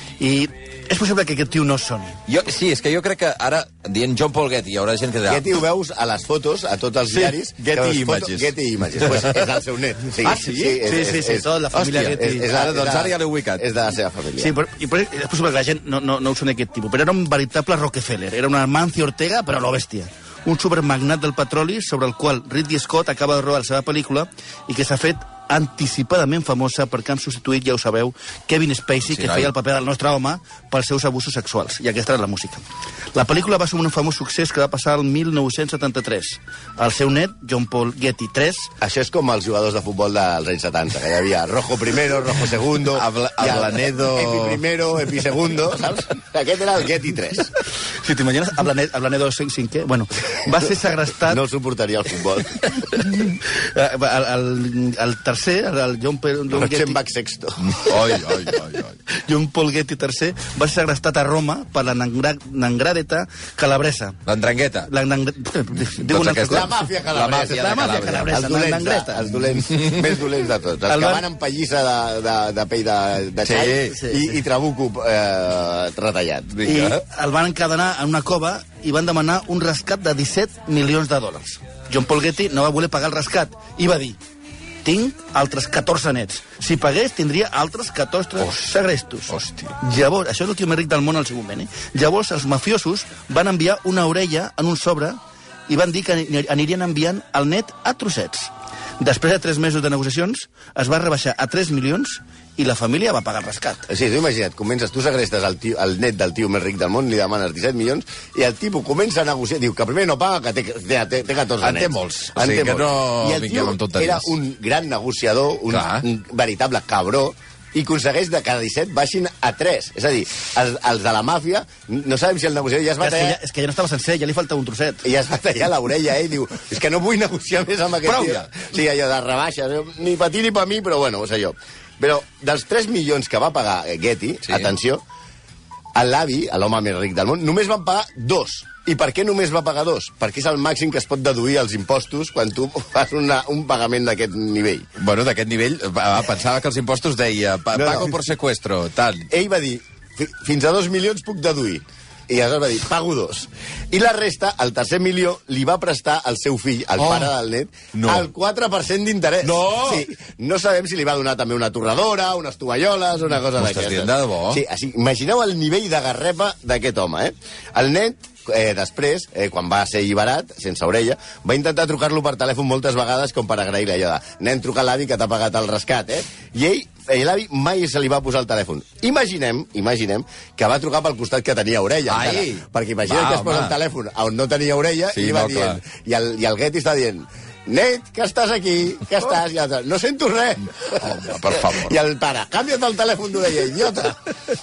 i és possible que aquest tio no soni. Jo, sí, és que jo crec que ara, dient John Paul Getty, hi haurà gent que dirà... Getty ho veus a les fotos, a tots els Sí, diaris. que Getty les fotos- Images. Getty Images, pues és el seu net. Sí, Ah, sí? és- Sí, és- sí, sí, és- tota la família hòstia, Getty. és- és la- Ara, doncs, és la- ara ja l'he ubicat. És de la seva família. Sí, però, i, però és possible que la gent no, no, no ho soni aquest tipus, però era un veritable Rockefeller, era un Amancio Ortega, però a lo bèstia. Un supermagnat del petroli sobre el qual Ridley Scott acaba de rodar la seva pel·lícula i que s'ha fet anticipadament famosa perquè han substituït, ja ho sabeu, Kevin Sí, Spacey, que noi. feia el paper del nostre home pels seus abusos sexuals. I aquesta era la música. La pel·lícula va ser un famós succés que va passar el 1973. El seu net, John Paul Getty III, Això és com els jugadors de futbol dels anys 70, que hi havia rojo primero, rojo segundo, Abla- i el- Ablanedo. Epi primero, epi segundo, saps? Aquest era el Getty 3. Si t'imagines, Ablanedo, Ablanedo 5 Bueno, va ser segrestat... No el suportaria el futbol. Eh, el, el, el tercer, el- el John, Paul- John, Rochenbach Getty, sexto. Oi, oi, oi, oi. John Paul Getty III va ser segrestat a Roma per la Nangra- Nangradeta Calabresa. L'endrangueta. La Nangre... Diu una altra aquests- eh? La cosa. màfia calabresa. La màfia de La màfia Calàbria. calabresa. ah, Els dolents, l'anglès. eh? els dolents, més dolents de tots. Els El que van- van amb pallissa de, de, de pell de, de Sí, xai sí, i, i trabuco eh, retallat. I Vinga. el van encadenar en una cova i van demanar un rescat de 17 milions de dòlars. John Paul Getty no va voler pagar el rescat i va dir tinc altres 14 nets. Si pagués, tindria altres 14 segrestos. Hòstia. Llavors, això és el tio més ric del món al seu moment, eh? Llavors, els mafiosos van enviar una orella en un sobre i van dir que ani- anirien enviant el net a trossets. Després de tres mesos de negociacions, es va rebaixar a 3 milions i la família va pagar el rescat. Sí, tu imagina't, comences, tu segrestes el, tio, el net del tio més ric del món, li demanes 17 milions, i el tipus comença a negociar, diu que primer no paga, que té, té, té, té 14 En té nets. molts. O sigui que no I el vinguem amb tio tonteries. era un gran negociador, un, Clar. un veritable cabró, i aconsegueix de cada 17 baixin a 3. És a dir, els, els de la màfia, no sabem si el negociador ja es va És que, tallar... ja, és que ja no estava sencer, ja li falta un trosset. I ja es va tallar l'orella, eh? I diu, és que no vull negociar més amb aquest Prou tio. ja. Sí, allò de rebaixes, eh? ni per ti ni per mi, però bueno, és allò. Però dels 3 milions que va pagar eh, Getty, Sí. sí. atenció, a l'avi, a l'home més ric del món, només van pagar dos. I per què només va pagar dos? Perquè és el màxim que es pot deduir als impostos quan tu fas una, un pagament d'aquest nivell. Bueno, d'aquest nivell, va, pensava que els impostos deia pa, No, no. pago por secuestro, tant. Ell va dir, "Fi- fins a dos milions puc deduir. I aleshores va dir, pago dos. I la resta, el tercer milió, li va prestar al seu fill, al Oh. oh. pare del net, No. no. el 4% d'interès. No. Sí, no sabem si li va donar també una torradora, unes tovalloles, una cosa M'ho estàs d'aquestes. dient de debò? Sí, així, imagineu el nivell de garrepa d'aquest home, eh? El net, eh, després, eh, quan va ser alliberat, sense orella, va intentar trucar-lo per telèfon moltes vegades com per agrair-li allò de nen, truca a l'avi que t'ha pagat el rescat, eh? I ell, eh, l'avi mai se li va posar el telèfon. Imaginem, imaginem, que va trucar pel costat que tenia orella. Ai! encara. perquè imagina't Va, que es posa home. el telèfon on no tenia orella Sí, i li va no, clar. dient... I el, I el Getty està dient... Net, que estàs aquí, que estàs... I l'altre, no sento res. Home, per favor. I el pare, canvia't el telèfon d'orella, idiota.